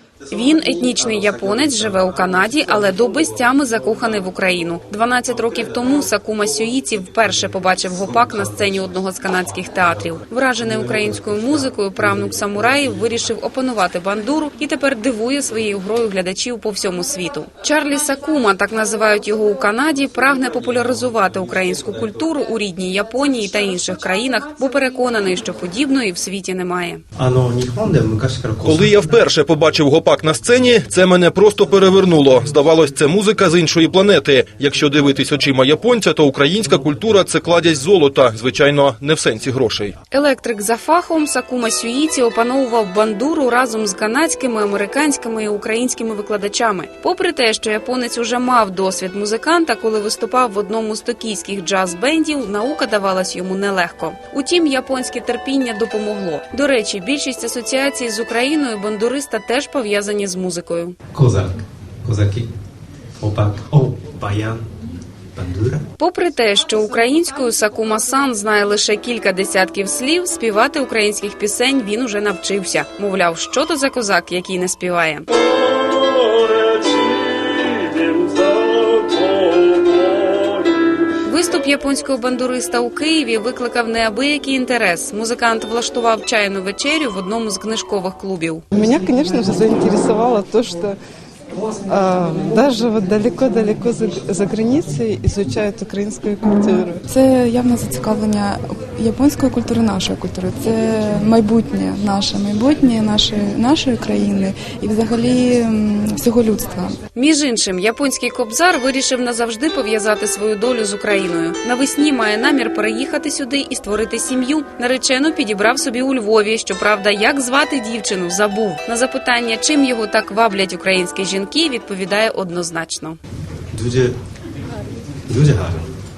Він етнічний японець, живе у Канаді, але до безтями закоханий в Україну. 12 років тому Сакума Сюїці вперше побачив гопак на сцені одного з канадських театрів. Вражений українською музикою, правнук самураїв вирішив опанувати бандуру і тепер дивує своєю грою глядачів по всьому світу. Чарлі Сакума, так називають його у Канаді, прагне популяризувати українську культуру у рідній Японії та інших країнах, бо переконаний, що подібної в світі немає. Коли я вперше побачив гопак, на сцені, це мене просто перевернуло. Здавалось, це музика з іншої планети. Якщо дивитись очима японця, то українська культура це кладязь золота. Звичайно, не в сенсі грошей. Електрик за фахом Сакума Сюїці опановував бандуру разом з канадськими, американськими і українськими викладачами. Попри те, що японець уже мав досвід музиканта, коли виступав в одному з токійських джаз-бендів, наука давалась йому нелегко. Утім, японське терпіння допомогло. До речі, більшість асоціацій з Україною бандуриста теж пов'язані з музикою. Козак, козаки, опак, о, баян. Попри те, що українською Сакума Сан знає лише кілька десятків слів, співати українських пісень він уже навчився. Мовляв, що то за козак, який не співає. Японського бандуриста у Києві викликав неабиякий інтерес. Музикант влаштував чайну вечерю в одному з книжкових клубів. Меня, звісно, заінтересувало те, то, что а, даже вот далеко-далеко за, за границей изучают украинскую культуру. Це явне зацікавлення японської культури, нашої культури це майбутнє, наше майбутнє, нашої нашої країни і, взагалі, всього людства. Між іншим, японський кобзар вирішив назавжди пов'язати свою долю з Україною. Навесні має намір переїхати сюди і створити сім'ю. Наречену підібрав собі у Львові. Щоправда, як звати дівчину забув на запитання, чим його так ваблять українські жінки. Відповідає однозначно. Дуже дуже гарно.